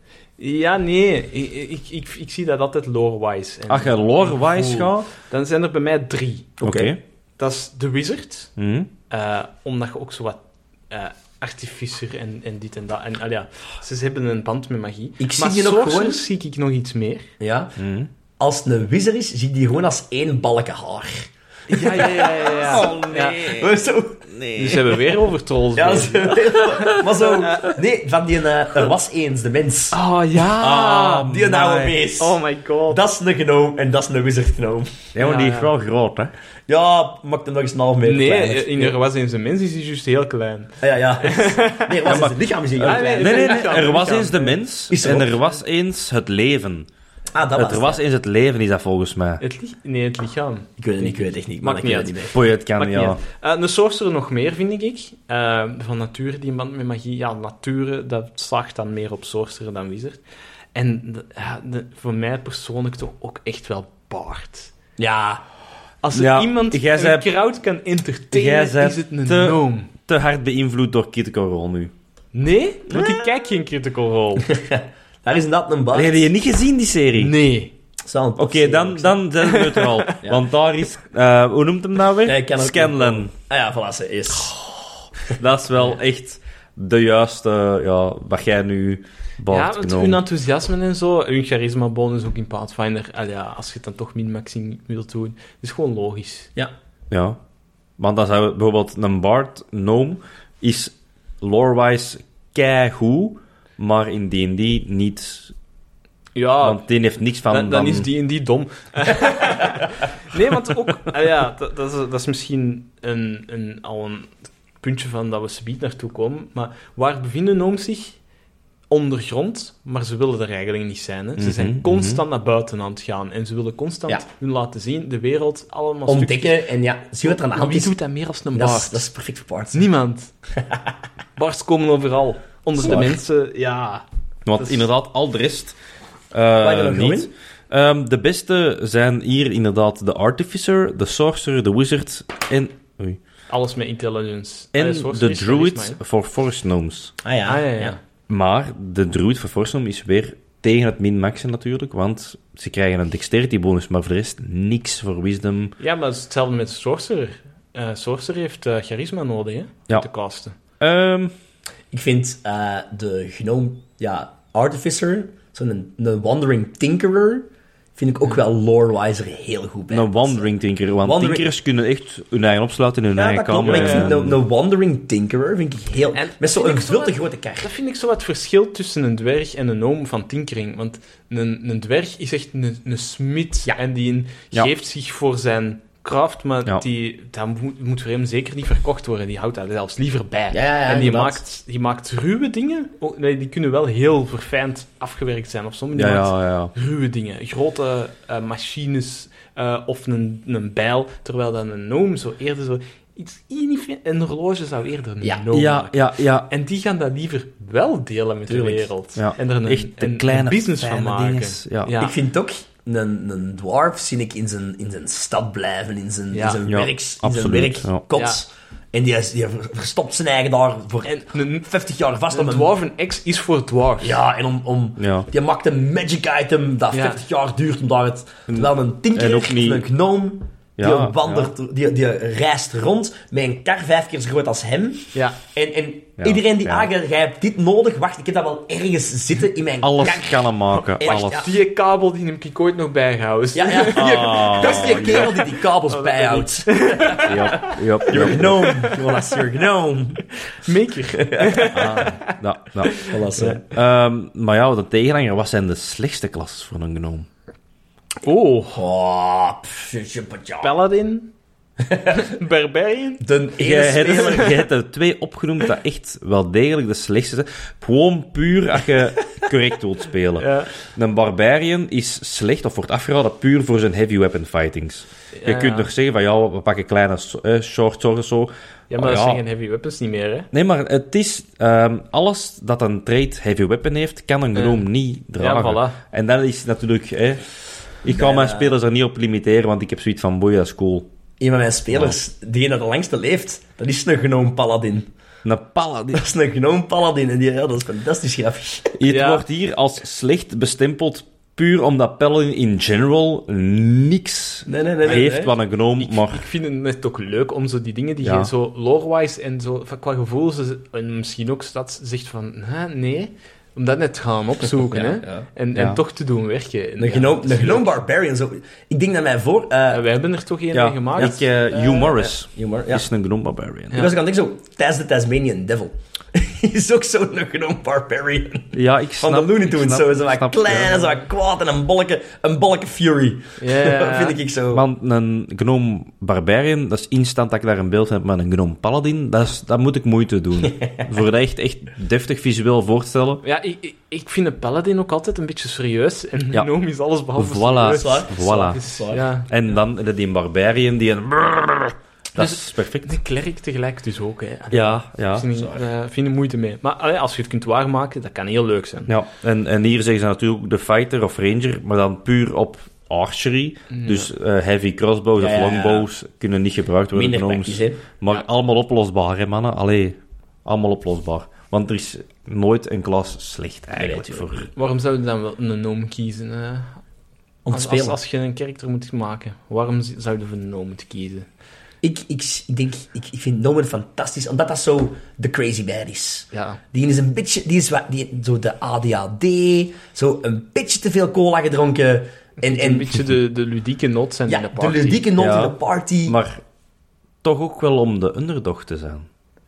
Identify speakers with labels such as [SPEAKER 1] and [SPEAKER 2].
[SPEAKER 1] Ja, nee. Ik, ik, ik, ik zie dat altijd lore-wise. En
[SPEAKER 2] Als je lore-wise
[SPEAKER 1] Oeh.
[SPEAKER 2] gaat...
[SPEAKER 1] Dan zijn er bij mij drie.
[SPEAKER 2] Oké.
[SPEAKER 1] Dat is de wizard.
[SPEAKER 2] Mhm.
[SPEAKER 1] eh, omdat je ook zo wat... eh, artificer en, en dit en dat. En ah ja, ze hebben een band met magie.
[SPEAKER 3] Ik zie
[SPEAKER 1] maar
[SPEAKER 3] hier nog
[SPEAKER 1] sorcerers
[SPEAKER 3] gewoon-
[SPEAKER 1] zie ik nog iets meer.
[SPEAKER 3] ja.
[SPEAKER 2] Mhm.
[SPEAKER 3] Als het een wizard is, zie ik die gewoon als één balken haar.
[SPEAKER 1] Ja, ja, ja, ja. ja.
[SPEAKER 2] Oh,
[SPEAKER 1] Ja.
[SPEAKER 3] Zo,
[SPEAKER 1] Dus hebben we weer over trolls.
[SPEAKER 3] ja,
[SPEAKER 1] bezig.
[SPEAKER 3] zo, maar zo... Nee, van die... eh, er was eens de mens.
[SPEAKER 1] Ah, ja.
[SPEAKER 2] Ah,
[SPEAKER 3] die een oude
[SPEAKER 2] nice.
[SPEAKER 3] beest.
[SPEAKER 1] oh my god.
[SPEAKER 3] Dat is een gnome en dat is een wizard gnome.
[SPEAKER 2] Ja, maar die
[SPEAKER 1] Ja,
[SPEAKER 2] is
[SPEAKER 1] ja.
[SPEAKER 2] wel groot, hè?
[SPEAKER 3] Ja, maak hem nog eens een half meter
[SPEAKER 1] nee, eh,
[SPEAKER 3] kleiner.
[SPEAKER 1] in er was eens een mens, is die juist heel klein.
[SPEAKER 3] Ah, Ja, ja. Nee, was
[SPEAKER 2] maar-
[SPEAKER 3] het lichaam is hier
[SPEAKER 1] Ah,
[SPEAKER 3] heel klein.
[SPEAKER 2] Nee, nee, nee.
[SPEAKER 1] lichaam,
[SPEAKER 2] Er was
[SPEAKER 1] lichaam.
[SPEAKER 2] eens de mens
[SPEAKER 3] Is er
[SPEAKER 2] en
[SPEAKER 3] ook.
[SPEAKER 2] er was eens het leven.
[SPEAKER 3] Ah, dat was
[SPEAKER 2] Er
[SPEAKER 3] het.
[SPEAKER 2] was eens het leven, is dat volgens mij.
[SPEAKER 1] Het li- nee, het lichaam.
[SPEAKER 3] Ik weet het niet, ik weet het echt niet.
[SPEAKER 1] Maakt
[SPEAKER 3] Maar ik weet
[SPEAKER 1] niet
[SPEAKER 3] het niet meer.
[SPEAKER 2] Boy, het kan,
[SPEAKER 1] Maakt
[SPEAKER 2] ja.
[SPEAKER 1] niet uit. Eh, een sorcerer nog meer, vind ik. Eh, van nature, die band met magie. Ja, nature, dat slaagt dan meer op sorcerer dan wizard. En de- ja, de- voor mij persoonlijk toch ook echt wel baard.
[SPEAKER 3] Ja.
[SPEAKER 1] Als er
[SPEAKER 2] Ja,
[SPEAKER 1] iemand
[SPEAKER 2] jij
[SPEAKER 1] een
[SPEAKER 2] zei-
[SPEAKER 1] crowd kan entertainen,
[SPEAKER 2] jij
[SPEAKER 1] is
[SPEAKER 2] zei
[SPEAKER 1] het een
[SPEAKER 2] te-
[SPEAKER 1] noom.
[SPEAKER 2] Te hard beïnvloed door Critical Role nu.
[SPEAKER 1] Nee? Want ik kijk geen Critical Role.
[SPEAKER 3] Daar is inderdaad een baas.
[SPEAKER 2] Heb je niet gezien, die serie?
[SPEAKER 1] Nee.
[SPEAKER 3] Zal een
[SPEAKER 2] Oké,
[SPEAKER 3] serie
[SPEAKER 2] dan,
[SPEAKER 3] ook
[SPEAKER 2] dan zijn we neutraal. Want daar is... eh, hoe noemt hem nou weer?
[SPEAKER 3] Ja, ik kan ook
[SPEAKER 2] Scanlan.
[SPEAKER 3] zijn. Ah ja, voilà, ze is.
[SPEAKER 2] Dat is wel echt de juiste... Ja, wat jij nu...
[SPEAKER 1] ja,
[SPEAKER 2] Bart
[SPEAKER 1] want
[SPEAKER 2] Knol.
[SPEAKER 1] hun enthousiasme en zo, hun charisma bonus ook in Pathfinder. Al ja, als je het dan toch min-maxing wilt doen, is gewoon logisch.
[SPEAKER 3] Ja.
[SPEAKER 2] Ja. Want dan zou bijvoorbeeld een bard, gnome, is lore-wise keigoed, maar in D&D niet.
[SPEAKER 1] Ja,
[SPEAKER 2] want die heeft niks van...
[SPEAKER 1] Ah, dan, dan
[SPEAKER 2] van-
[SPEAKER 1] is die en die dom. nee, want ook, ah ja, dat, dat, is, dat is misschien een, een, al een puntje van dat we subiet naartoe komen. Maar waar bevinden gnomes zich? Ondergrond, maar ze willen er eigenlijk niet zijn. Hè. Ze
[SPEAKER 2] Mhm,
[SPEAKER 1] zijn constant naar buiten aan het gaan en ze willen constant
[SPEAKER 3] Ja.
[SPEAKER 1] hun laten zien, de wereld, allemaal
[SPEAKER 3] Ontdekken en ja, zie wat er aan de
[SPEAKER 1] stukjes.
[SPEAKER 3] hand
[SPEAKER 1] Wie
[SPEAKER 3] is.
[SPEAKER 1] doet dat meer als een
[SPEAKER 3] Dat is,
[SPEAKER 1] baard?
[SPEAKER 3] dat is perfect voor parts.
[SPEAKER 1] Niemand. Bars komen overal. Onder
[SPEAKER 2] Zwaar.
[SPEAKER 1] de mensen, eh, ja.
[SPEAKER 2] Want
[SPEAKER 1] dat is-
[SPEAKER 2] inderdaad, al de rest eh,
[SPEAKER 3] je er nog
[SPEAKER 2] niet.
[SPEAKER 3] in?
[SPEAKER 2] Ehm, de beste zijn hier inderdaad de Artificer, de Sorcerer, de Wizard en, oei,
[SPEAKER 1] Alles met intelligence.
[SPEAKER 2] en
[SPEAKER 1] Eh,
[SPEAKER 2] de
[SPEAKER 1] sorcery, charisma,
[SPEAKER 2] Druid
[SPEAKER 1] hè.
[SPEAKER 2] voor Forest Gnomes.
[SPEAKER 3] Ah ja.
[SPEAKER 1] Ah, ja, ja.
[SPEAKER 3] ja.
[SPEAKER 2] Maar de Druid voor Forest Gnome is weer tegen het min-maxen natuurlijk, want ze krijgen een dexterity bonus, maar voor de rest niks voor wisdom.
[SPEAKER 1] Ja, maar het is hetzelfde met Sorcerer. Eh, Sorcerer heeft eh, charisma nodig, hè? om
[SPEAKER 2] Ja.
[SPEAKER 1] Te casten.
[SPEAKER 2] Ehm,
[SPEAKER 3] Ik vind eh, de gnome, ja, artificer, zo'n een wandering tinkerer, vind ik ook wel lore-wise er heel goed bij.
[SPEAKER 2] Een wandering tinker. Want
[SPEAKER 3] Wandering-
[SPEAKER 2] tinkers kunnen echt hun eigen opsluiten in hun
[SPEAKER 3] Ja,
[SPEAKER 2] eigen
[SPEAKER 3] dat klopt. Maar
[SPEAKER 2] kamer.
[SPEAKER 3] ik
[SPEAKER 2] en-
[SPEAKER 3] vind een, een wandering tinkerer vind ik heel...
[SPEAKER 1] En
[SPEAKER 3] met
[SPEAKER 1] vind
[SPEAKER 3] zo'n
[SPEAKER 1] ik zo
[SPEAKER 3] veel te grote kar.
[SPEAKER 1] Dat vind ik zo het verschil tussen een dwerg en een oom van Tinkering. Want een, een dwerg is echt een, een smid.
[SPEAKER 3] Ja.
[SPEAKER 1] En die een-
[SPEAKER 2] Ja.
[SPEAKER 1] geeft zich voor zijn kracht, maar
[SPEAKER 2] Ja.
[SPEAKER 1] die, dat moet, moet voor hem zeker niet verkocht worden. Die houdt daar zelfs liever bij.
[SPEAKER 3] Ja, ja, ja,
[SPEAKER 1] en die
[SPEAKER 3] inderdaad.
[SPEAKER 1] maakt, die maakt ruwe dingen. Oh, nee, die kunnen wel heel verfijnd afgewerkt zijn of zo. maar die
[SPEAKER 2] Ja,
[SPEAKER 1] maakt
[SPEAKER 2] ja, ja.
[SPEAKER 1] ruwe dingen, grote eh, machines eh, of een, een bijl, terwijl dan een gnoom zo eerder zo iets ienie fin- een horloge zou eerder een
[SPEAKER 3] Ja.
[SPEAKER 1] gnoom
[SPEAKER 2] Ja,
[SPEAKER 1] maken.
[SPEAKER 2] ja, ja.
[SPEAKER 1] En die gaan dat liever wel delen met
[SPEAKER 3] Tuurlijk.
[SPEAKER 1] de wereld.
[SPEAKER 2] Ja.
[SPEAKER 1] En er een,
[SPEAKER 2] Echt de
[SPEAKER 1] een,
[SPEAKER 2] kleine,
[SPEAKER 1] een business van
[SPEAKER 2] fijne
[SPEAKER 1] maken.
[SPEAKER 2] dinges, ja.
[SPEAKER 3] Ik vind ook, een, een dwarf zie ik in zijn, in zijn stad blijven, in zijn,
[SPEAKER 1] Ja.
[SPEAKER 3] in zijn,
[SPEAKER 2] Ja,
[SPEAKER 3] werks, in zijn
[SPEAKER 2] absoluut,
[SPEAKER 3] werk,
[SPEAKER 2] ja.
[SPEAKER 3] kots. En die, is- die ver- verstopt zijn eigen daar voor
[SPEAKER 1] En een,
[SPEAKER 3] 50 jaar vast
[SPEAKER 1] een
[SPEAKER 3] om een-
[SPEAKER 1] dwarf, een ex is voor dwarf.
[SPEAKER 3] Ja, en om... om
[SPEAKER 2] Ja.
[SPEAKER 3] Die maakt een magic item dat
[SPEAKER 1] Ja.
[SPEAKER 3] 50 jaar duurt om daar het... Terwijl een tinker,
[SPEAKER 2] en ook niet-
[SPEAKER 3] een gnome,
[SPEAKER 2] Ja,
[SPEAKER 3] die, wandert, die, die reist rond met een kar vijf keer zo groot als hem.
[SPEAKER 1] Ja.
[SPEAKER 3] En, en
[SPEAKER 2] Ja,
[SPEAKER 3] iedereen die
[SPEAKER 2] ja.
[SPEAKER 3] aangrijpt, jij hebt dit nodig, wacht, ik heb dat wel ergens zitten in mijn kar.
[SPEAKER 2] Alles kan hem maken.
[SPEAKER 3] Ja.
[SPEAKER 2] Alles.
[SPEAKER 1] Die kabel die heb ik ooit nog bijgehouden.
[SPEAKER 3] Ja, ja.
[SPEAKER 2] Ah, Oh,
[SPEAKER 3] dat is die kerel die die kabels bijhoudt.
[SPEAKER 2] Ja, ja,
[SPEAKER 3] Your
[SPEAKER 2] ja.
[SPEAKER 3] gnome, Jonas, your gnome.
[SPEAKER 1] Maker.
[SPEAKER 2] Ja, ja.
[SPEAKER 3] Voilà, zo.
[SPEAKER 2] Ehm, maar ja, de tegenhanger, wat zijn de slechtste klasses voor een gnome?
[SPEAKER 1] Oh,
[SPEAKER 3] Oh, pff, je- je-
[SPEAKER 1] paladin. Barbarian.
[SPEAKER 3] De
[SPEAKER 2] Jij
[SPEAKER 3] ene
[SPEAKER 2] hebt,
[SPEAKER 3] speler...
[SPEAKER 2] jij hebt er twee opgenoemd dat echt wel degelijk de slechtste zijn. Gewoon puur als je correct wilt spelen.
[SPEAKER 1] Ja.
[SPEAKER 2] Een barbarian is slecht of wordt afgeraden puur voor zijn heavy weapon fightings. je
[SPEAKER 1] Ja.
[SPEAKER 2] kunt nog zeggen van ja, we pakken kleine so- eh, short swords of zo.
[SPEAKER 1] Ja, maar
[SPEAKER 2] Oh
[SPEAKER 1] dat
[SPEAKER 2] ja.
[SPEAKER 1] zijn geen heavy weapons niet meer, hè.
[SPEAKER 2] Nee, maar het is ehm, alles dat een trait heavy weapon heeft, kan een gnome niet dragen.
[SPEAKER 1] Ja, voilà.
[SPEAKER 2] En dat is natuurlijk. Hè, ik kan
[SPEAKER 3] Nee,
[SPEAKER 2] mijn
[SPEAKER 3] eh.
[SPEAKER 2] spelers daar niet op limiteren, want ik heb zoiets van boeien, dat is cool.
[SPEAKER 3] Een van mijn spelers, die dat de langste leeft, dat is een gnome paladin.
[SPEAKER 2] Een paladin.
[SPEAKER 3] Dat is een gnome paladin en die, ja, dat is fantastisch grappig.
[SPEAKER 2] Het
[SPEAKER 1] Ja.
[SPEAKER 2] wordt hier als slecht bestempeld. Puur omdat Paladin in general niks
[SPEAKER 3] Nee, nee, nee, nee,
[SPEAKER 2] heeft
[SPEAKER 3] nee.
[SPEAKER 2] wat een gnome, maar
[SPEAKER 1] Ik vind het net ook leuk om zo die dingen die
[SPEAKER 2] Ja.
[SPEAKER 1] je zo lore-wise en zo van qua gevoel, ze- en misschien ook dat zegt van, "Hè, nee, om dat net te gaan opzoeken,
[SPEAKER 3] Ja,
[SPEAKER 1] hè.
[SPEAKER 3] ja.
[SPEAKER 1] En,
[SPEAKER 2] Ja.
[SPEAKER 1] en toch te doen werken. En
[SPEAKER 3] Een
[SPEAKER 1] ja,
[SPEAKER 3] gnome,
[SPEAKER 1] dat is
[SPEAKER 3] een
[SPEAKER 1] leuk.
[SPEAKER 3] gnome barbarian. Zo. Ik denk dat mij voor... eh
[SPEAKER 1] Ja, wij hebben er toch één
[SPEAKER 2] ja,
[SPEAKER 1] mee gemaakt.
[SPEAKER 2] ik, eh, Hugh Morris
[SPEAKER 3] Humor, ja.
[SPEAKER 2] is een gnome barbarian.
[SPEAKER 3] Ik was ook aan het denken zo, Taz the Tasmanian Devil. is ook zo'n gnome barbarian.
[SPEAKER 2] Ja, ik
[SPEAKER 3] Van
[SPEAKER 2] snap...
[SPEAKER 3] de Looney Tunes,
[SPEAKER 2] ik
[SPEAKER 3] zo,
[SPEAKER 2] snap-
[SPEAKER 3] zo wat
[SPEAKER 2] snap-
[SPEAKER 3] klein,
[SPEAKER 2] ja.
[SPEAKER 3] en zo wat kwaad en een bolleke, een bolleke fury.
[SPEAKER 1] Ja, ja, ja.
[SPEAKER 3] eh, vind ik ik zo.
[SPEAKER 2] Want een gnome barbarian, dat is instant dat ik daar een beeld heb, maar een gnome paladin, dat, is, dat moet ik moeite doen. Voor dat echt, echt deftig visueel voorstellen.
[SPEAKER 1] Ja, ik, ik, ik vind een paladin ook altijd een beetje serieus. En een
[SPEAKER 2] Ja.
[SPEAKER 1] gnome is alles behalve
[SPEAKER 2] Voilà,
[SPEAKER 1] serieus.
[SPEAKER 3] waar.
[SPEAKER 2] voilà.
[SPEAKER 1] Dus,
[SPEAKER 3] Zwaar.
[SPEAKER 1] ja.
[SPEAKER 2] En dan heb je die barbarian die een... Dat
[SPEAKER 1] Dus-
[SPEAKER 2] is perfect.
[SPEAKER 1] De klerk tegelijk dus ook, hè. Daar
[SPEAKER 2] Ja, ja.
[SPEAKER 1] vind ik- eh, vind ik moeite mee. Maar allee, als je het kunt waarmaken, dat kan heel leuk zijn.
[SPEAKER 2] Ja, en, en hier zeggen ze natuurlijk ook de fighter of ranger, maar dan puur op archery. Dus eh, heavy crossbows
[SPEAKER 3] Mm, Ja,
[SPEAKER 2] of
[SPEAKER 3] ja, ja.
[SPEAKER 2] longbows kunnen niet gebruikt worden
[SPEAKER 3] Minder
[SPEAKER 2] door
[SPEAKER 3] praktisch,
[SPEAKER 2] gnomes.
[SPEAKER 3] hè?
[SPEAKER 2] Maar
[SPEAKER 1] Ja.
[SPEAKER 2] allemaal oplosbaar, hè mannen? Allee, allemaal oplosbaar. Want er is nooit een klas slecht eigenlijk
[SPEAKER 3] Nee,
[SPEAKER 2] voor.
[SPEAKER 1] Waarom zou je dan wel een noom kiezen? hè?
[SPEAKER 3] Om te
[SPEAKER 1] als, als,
[SPEAKER 3] spelen.
[SPEAKER 1] als je een karakter moet maken, waarom z- zou je voor een noom moeten kiezen?
[SPEAKER 3] Ik, ik, ik denk, ik, ik vind Nomen fantastisch, omdat dat zo de crazy man is.
[SPEAKER 1] Ja.
[SPEAKER 3] Die is een beetje, die is wat, die, zo de ADHD, zo een beetje te veel cola gedronken. En,
[SPEAKER 1] Een
[SPEAKER 3] en
[SPEAKER 1] beetje de, de ludieke noot zijn
[SPEAKER 3] ja,
[SPEAKER 1] in de
[SPEAKER 3] de,
[SPEAKER 1] party.
[SPEAKER 3] ludieke noot
[SPEAKER 2] Ja.
[SPEAKER 3] in de party.
[SPEAKER 2] Maar toch ook wel om de underdog te zijn.